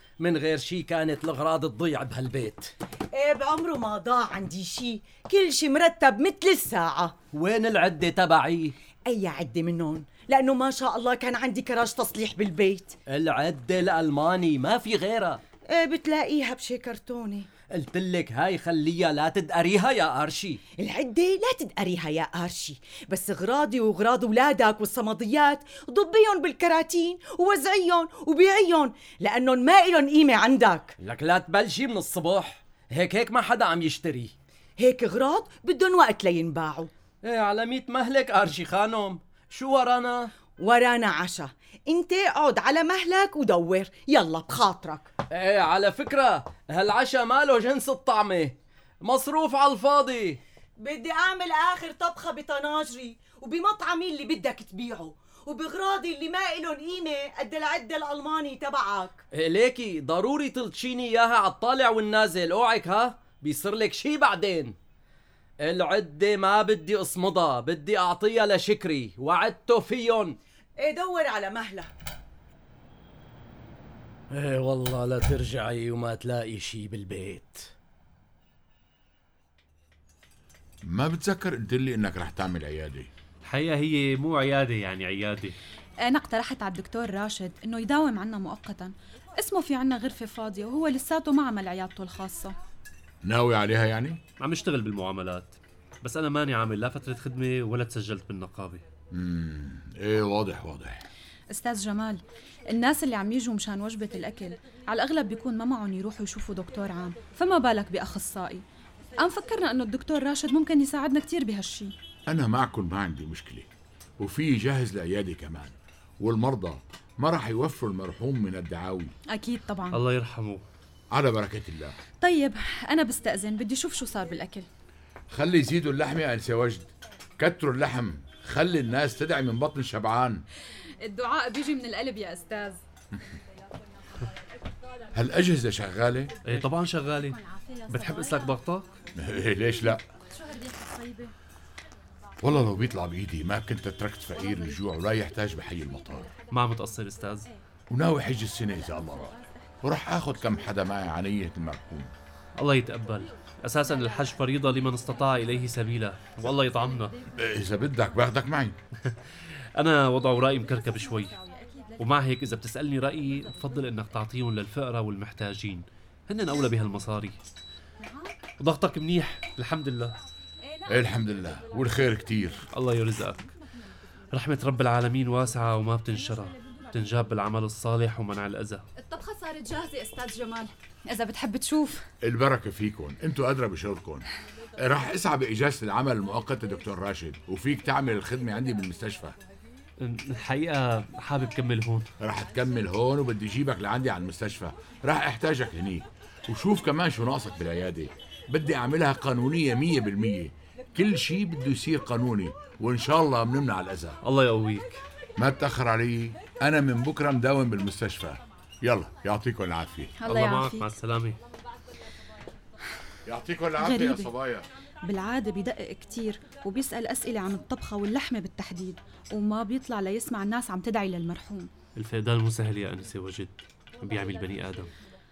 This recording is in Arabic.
من غير شي كانت الأغراض تضيع بهالبيت ايه بعمره ما ضاع عندي شي كل شي مرتب مثل الساعة وين العدة تبعي؟ أي عدة منهم لأنه ما شاء الله كان عندي كراج تصليح بالبيت العدة الألماني ما في غيرها ايه بتلاقيها بشي كرتونة قلت لك هاي خليها لا تدقريها يا أرشي العدة لا تدقريها يا أرشي بس غراضي وغراض ولادك والصمديات ضبيهم بالكراتين ووزعيهم وبيعيهم لأنهم ما إلهم قيمة عندك لك لا تبلشي من الصبح هيك هيك ما حدا عم يشتري هيك غراض بدهم وقت لينباعوا ايه على ميت مهلك أرشي خانم شو ورانا؟ ورانا عشا انت اقعد على مهلك ودور يلا بخاطرك ايه على فكرة هالعشاء ماله جنس الطعمة مصروف على الفاضي بدي اعمل اخر طبخه بطناجري وبمطعمي اللي بدك تبيعه وبغراضي اللي ما إلهم قيمة قد العدة الألماني تبعك إيه ليكي ضروري تلتشيني إياها على الطالع والنازل أوعك ها بيصير لك شي بعدين العدة ما بدي أصمدها بدي أعطيها لشكري وعدته فيهم ايه دور على مهلك ايه والله لا ترجعي وما تلاقي شي بالبيت ما بتذكر قلت لي انك رح تعمل عياده الحقيقة هي مو عيادة يعني عيادة أنا اقترحت على الدكتور راشد إنه يداوم عنا مؤقتا اسمه في عنا غرفة فاضية وهو لساته ما عمل عيادته الخاصة ناوي عليها يعني عم اشتغل بالمعاملات بس أنا ماني عامل لا فترة خدمة ولا تسجلت بالنقابة ايه واضح واضح أستاذ جمال الناس اللي عم يجوا مشان وجبة الأكل على الأغلب بيكون ما معهم يروحوا يشوفوا دكتور عام فما بالك بأخصائي قام فكرنا إنه الدكتور راشد ممكن يساعدنا كتير بهالشي انا معكم ما عندي مشكله وفي جاهز العياده كمان والمرضى ما راح يوفروا المرحوم من الدعاوي أكيد طبعا الله يرحمه على بركه الله طيب أنا بستأذن بدي أشوف شو صار بالأكل خلي يزيدوا اللحمه يا انسي وجد كتروا اللحم خلي الناس تدعي من بطن شبعان الدعاء بيجي من القلب يا أستاذ هالاجهزه شغاله ايه طبعا شغالة بتحب اسلك ضغطك؟ إيه، ليش لا شو هديتك الطيبة؟ والله لو بيطلع بايدي ما كنت تركت فقير الجوع ولا يحتاج بحي المطار ما عم تقصر أستاذ وناوي حج السنه اذا الله راد وراح اخذ كم حدا معي عنية المرحوم الله يتقبل أساسا الحج فريضة لمن استطاع إليه سبيلا والله يطعمنا إيه، اذا بدك باخدك معي أنا وضع رأيي مكركب شوي ومع هيك إذا بتسألني رأيي بفضل إنك تعطيهم للفقراء والمحتاجين هن أولى بهالمصاري ضغطك منيح الحمد لله إيه الحمد لله والخير كتير الله يرزقك رحمة رب العالمين واسعة وما بتنشرها بتنجاب بالعمل الصالح ومنع الأذى الطبخة صارت جاهزة أستاذ جمال إذا بتحب تشوف البركة فيكم انتوا أدرى بشغلكم راح اسعى بإجازة العمل المؤقتة دكتور راشد وفيك تعمل الخدمة عندي بالمستشفى الحقيقة حابب كمل هون راح تكمل هون وبدي جيبك لعندي على المستشفى راح احتاجك هنيك وشوف كمان شو ناقصك بالعيادة بدي أعملها قانونية مية بالمية كل شيء بده يصير قانوني وإن شاء الله بنمنع الأذى الله يقويك ما تأخر علي أنا من بكرة مداوم بالمستشفى يلا يعطيكم العافية الله معك مع يعافيك السلامة يعطيكم العافية يا غريبة. صبايا بالعادة بدقق كتير وبيسأل أسئلة عن الطبخة واللحمة بالتحديد وما بيطلع ليسمع الناس عم تدعي للمرحوم الفقدان مو سهل يا أنسة وجد بيعمل بني آدم